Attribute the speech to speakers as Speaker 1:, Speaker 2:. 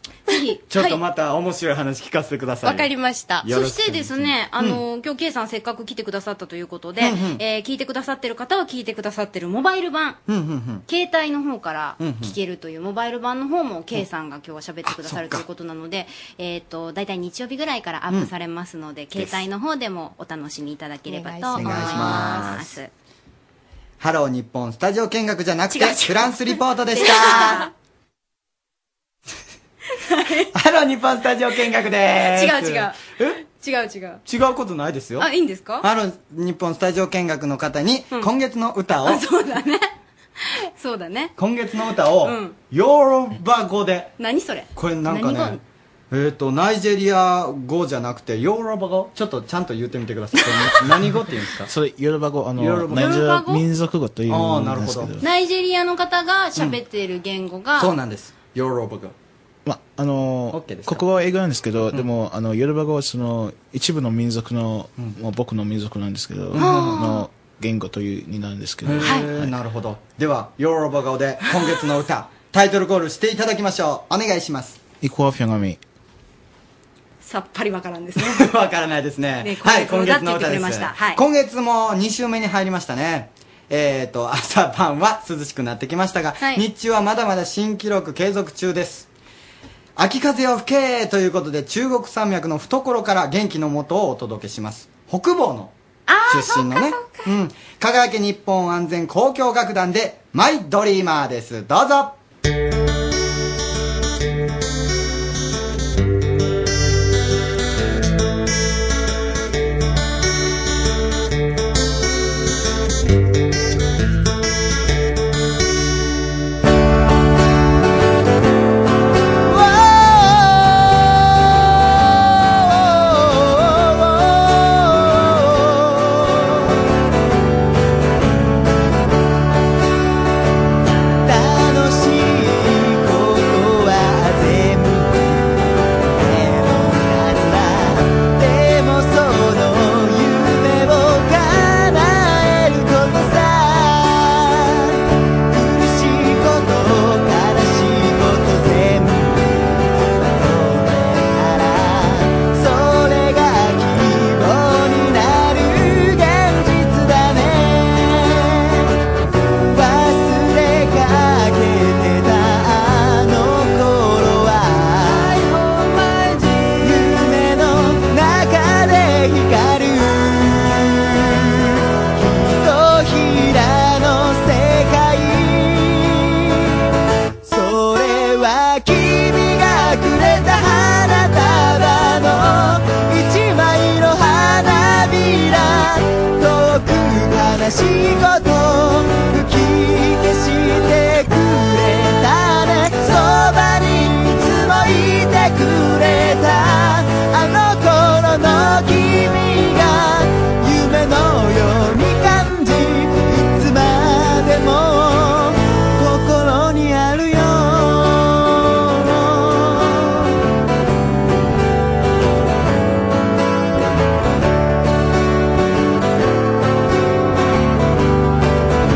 Speaker 1: ぜひ。
Speaker 2: ちょっと
Speaker 1: はい
Speaker 2: また面白い話聞かせてください。
Speaker 3: わかりました。
Speaker 2: よ
Speaker 1: そ
Speaker 2: ろし
Speaker 1: し
Speaker 2: く
Speaker 1: てですね、あの、今日、K さんせっかく来てくださったということで、えー聞いてくださってる方は聞いてくださってるモバイル版、
Speaker 2: うんうんうん。
Speaker 1: 携帯の方から
Speaker 2: うんうん
Speaker 1: 聞けるというモバイル版の方も K さんが今日は喋ってくださる
Speaker 2: あそ
Speaker 1: と
Speaker 2: っか
Speaker 1: いうことなので、えっと、大体日曜日ぐらいからアップされますので、携帯の方でもお楽しみいただければと思い
Speaker 2: お願いしま
Speaker 1: ますす。
Speaker 2: ハロー日本スタジオ見学じゃなくて、
Speaker 1: 違う違う
Speaker 2: フランスリポートでした。ハロー日本スタジオ見学でーす。
Speaker 1: 違う違
Speaker 2: 違う。
Speaker 1: う違う。
Speaker 2: え違うことないですよ。
Speaker 1: あ、いいんですか
Speaker 2: ハロー日本スタジオ見学の方に、今月の歌を、
Speaker 1: そうだね。そうだね。
Speaker 2: 今月の歌を
Speaker 1: うん、
Speaker 2: ヨーロッパ語で、
Speaker 1: 何それ
Speaker 2: これなんか
Speaker 1: 何
Speaker 2: ね
Speaker 1: 語、
Speaker 2: えっ、と、ナイジェリア語じゃなくて、ヨーロッパ語ちょっとちゃんと言ってみてください。これ 何語って言うんですか
Speaker 4: それ、ヨーロッパ語、あの
Speaker 2: ヨーロッ、パ語
Speaker 4: ナイジェリ
Speaker 1: ヨーロ
Speaker 4: ア
Speaker 1: ッパ語
Speaker 4: 民族語とい
Speaker 2: あー
Speaker 4: う
Speaker 2: なる
Speaker 4: んで
Speaker 2: ほ
Speaker 4: す
Speaker 2: ど
Speaker 4: けど、
Speaker 1: ナイジェリアの方が喋っている言語が、
Speaker 2: そうなんです。ヨーロッパ語。
Speaker 4: ま、あの
Speaker 2: OK ですか
Speaker 4: ここは英語なんですけど、でも、あの、ヨーロッパ語はその、一部の民族の、もう僕の民族なんですけど、の言語という、になるんですけど、
Speaker 2: へーなるほど。では、ヨーロッパ語で今月の歌、タイトルコールしていただきましょう。お願いします。
Speaker 4: イコアフィアガミ。
Speaker 1: さっぱりわからんですね。
Speaker 2: わからないですね。
Speaker 1: ね
Speaker 2: はい、今
Speaker 1: 今
Speaker 2: 月
Speaker 1: 月
Speaker 2: の
Speaker 1: の歌って言
Speaker 2: 歌
Speaker 1: ってく
Speaker 2: で
Speaker 1: れ
Speaker 2: す。
Speaker 1: ましたはい
Speaker 2: 今月も2週目に入りましたね。えーと、朝晩は涼しくなってきましたが、
Speaker 1: はい
Speaker 2: 日中はまだまだ新記録継続中です。秋風を吹けということで、中国山脈の懐から元気のもとをお届けします。北方の出身のね。うん。香川県日本安全交響楽団で、マイドリーマーです。どうぞ。
Speaker 5: 「楽しいことは全部目の数だ」「でもその夢を叶えることさ」「苦しいこと悲しいこと全部求めたらそれが希望になる現実だね」忘れかけてたあの頃は夢の中で光るひとひらの世界それは君がくれた花束の一枚の花びら遠く悲しいこと吹き消してくれたねそばにいつもいてくれたあの頃の君が夢のように感じいつまでも心にあるよ「